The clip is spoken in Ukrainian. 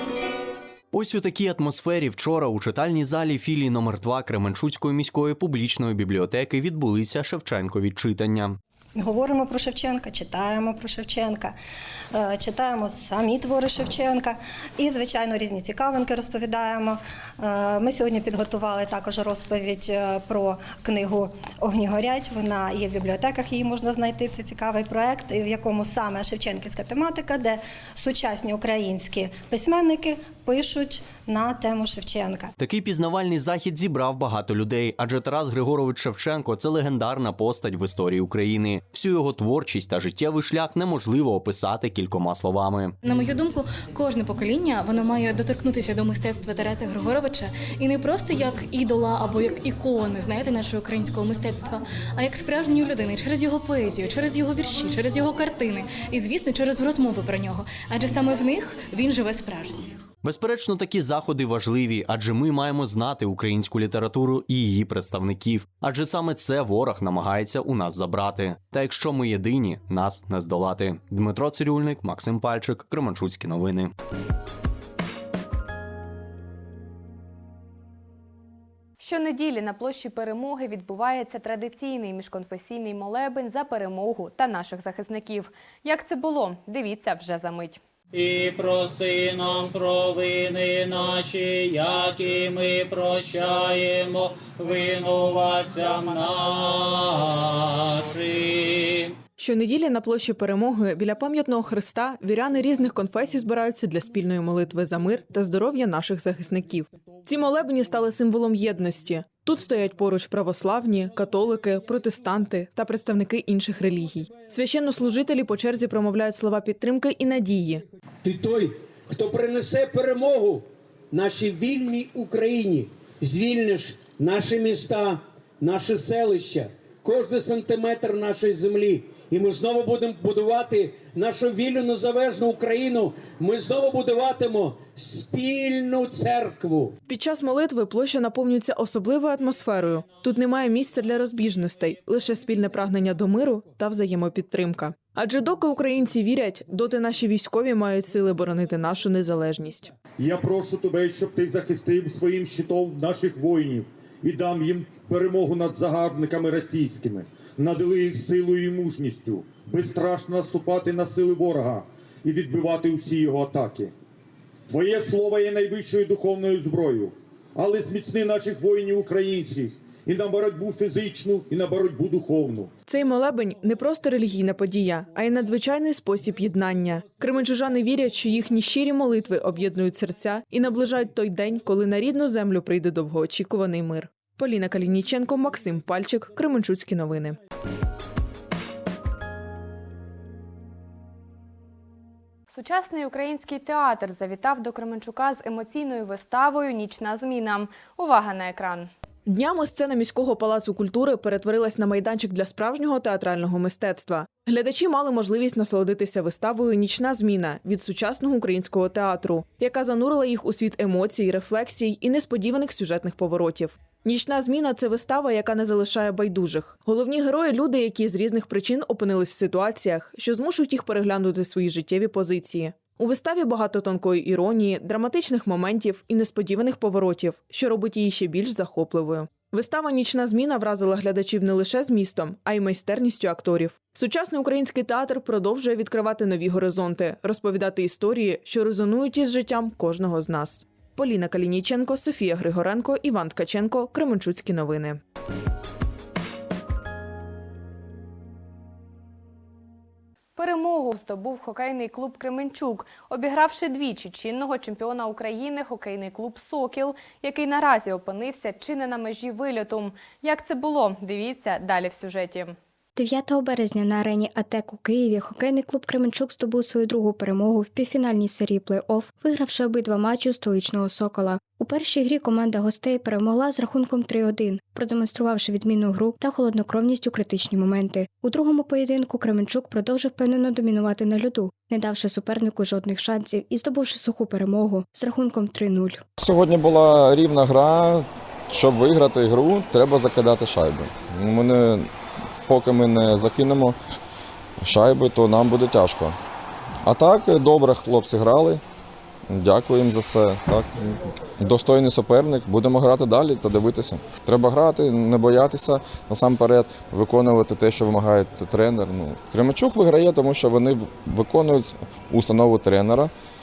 Ось у такій атмосфері вчора у читальній залі філії номер 2 Кременчуцької міської публічної бібліотеки відбулися Шевченкові читання. Говоримо про Шевченка, читаємо про Шевченка, е, читаємо самі твори Шевченка і, звичайно, різні цікавинки розповідаємо. Е, Ми сьогодні підготували також розповідь е, про книгу Огні горять. Вона є в бібліотеках, її можна знайти. Це цікавий проект, в якому саме шевченківська тематика, де сучасні українські письменники пишуть на тему Шевченка. Такий пізнавальний захід зібрав багато людей, адже Тарас Григорович Шевченко це легендарна постать в історії України. Всю його творчість та життєвий шлях неможливо описати кількома словами. На мою думку, кожне покоління воно має доторкнутися до мистецтва Тараса Григоровича і не просто як ідола або як ікони, знаєте, нашого українського мистецтва, а як справжньої людини через його поезію, через його вірші, через його картини і, звісно, через розмови про нього. Адже саме в них він живе справжній. Безперечно, такі заходи важливі, адже ми маємо знати українську літературу і її представників. Адже саме це ворог намагається у нас забрати. Та якщо ми єдині, нас не здолати. Дмитро Цирюльник, Максим Пальчик, Кременчуцькі новини. Щонеділі на площі перемоги відбувається традиційний міжконфесійний молебень за перемогу та наших захисників. Як це було? Дивіться вже за мить. І проси нам провини наші, як і ми прощаємо винуватцям нашим. Щонеділі на площі перемоги біля пам'ятного хреста віряни різних конфесій збираються для спільної молитви за мир та здоров'я наших захисників. Ці молебні стали символом єдності. Тут стоять поруч православні, католики, протестанти та представники інших релігій. Священнослужителі по черзі промовляють слова підтримки і надії. Ти той, хто принесе перемогу нашій вільній Україні, звільниш наші міста, наші селища, кожний сантиметр нашої землі І ми знову будемо будувати нашу вільну незалежну Україну. Ми знову будуватимемо спільну церкву. Під час молитви площа наповнюється особливою атмосферою. Тут немає місця для розбіжностей, лише спільне прагнення до миру та взаємопідтримка. Адже доки українці вірять, доти наші військові мають сили боронити нашу незалежність. Я прошу тебе, щоб ти захистив своїм щитом наших воїнів і дам їм перемогу над загарбниками російськими, надали їх силою і мужністю, безстрашно наступати на сили ворога і відбивати усі його атаки. Твоє слово є найвищою духовною зброєю, але зміцни наших воїнів українців і на боротьбу фізичну, і на боротьбу духовну. Цей молебень не просто релігійна подія, а й надзвичайний спосіб єднання. Кременчужани вірять, що їхні щирі молитви об'єднують серця і наближають той день, коли на рідну землю прийде довгоочікуваний мир. Поліна Калініченко, Максим Пальчик, Кременчуцькі новини. Сучасний український театр завітав до Кременчука з емоційною виставою Нічна зміна. Увага на екран. Днями сцена міського палацу культури перетворилась на майданчик для справжнього театрального мистецтва. Глядачі мали можливість насолодитися виставою Нічна зміна від сучасного українського театру, яка занурила їх у світ емоцій, рефлексій і несподіваних сюжетних поворотів. Нічна зміна це вистава, яка не залишає байдужих. Головні герої люди, які з різних причин опинились в ситуаціях, що змушують їх переглянути свої життєві позиції. У виставі багато тонкої іронії, драматичних моментів і несподіваних поворотів, що робить її ще більш захопливою. Вистава Нічна зміна вразила глядачів не лише змістом, а й майстерністю акторів. Сучасний український театр продовжує відкривати нові горизонти, розповідати історії, що резонують із життям кожного з нас. Поліна Калініченко, Софія Григоренко, Іван Ткаченко, Кременчуцькі новини. Перемогу здобув хокейний клуб Кременчук, обігравши двічі чинного чемпіона України хокейний клуб Сокіл, який наразі опинився чи не на межі вильоту. Як це було? Дивіться далі в сюжеті. 9 березня на арені АТЕК у Києві хокейний клуб Кременчук здобув свою другу перемогу в півфінальній серії плей-офф, вигравши обидва матчі у столичного сокола. У першій грі команда гостей перемогла з рахунком 3-1, продемонструвавши відмінну гру та холоднокровність у критичні моменти. У другому поєдинку Кременчук продовжив впевнено домінувати на льоду, не давши супернику жодних шансів і здобувши суху перемогу з рахунком 3-0. Сьогодні була рівна гра. Щоб виграти гру, треба закидати шайби. Ми не, поки ми не закинемо шайби, то нам буде тяжко. А так, добре, хлопці грали. Дякую їм за це. Так, достойний суперник. Будемо грати далі та дивитися. Треба грати, не боятися насамперед, виконувати те, що вимагає тренер. Ну, Кременчук виграє, тому що вони виконують установу тренера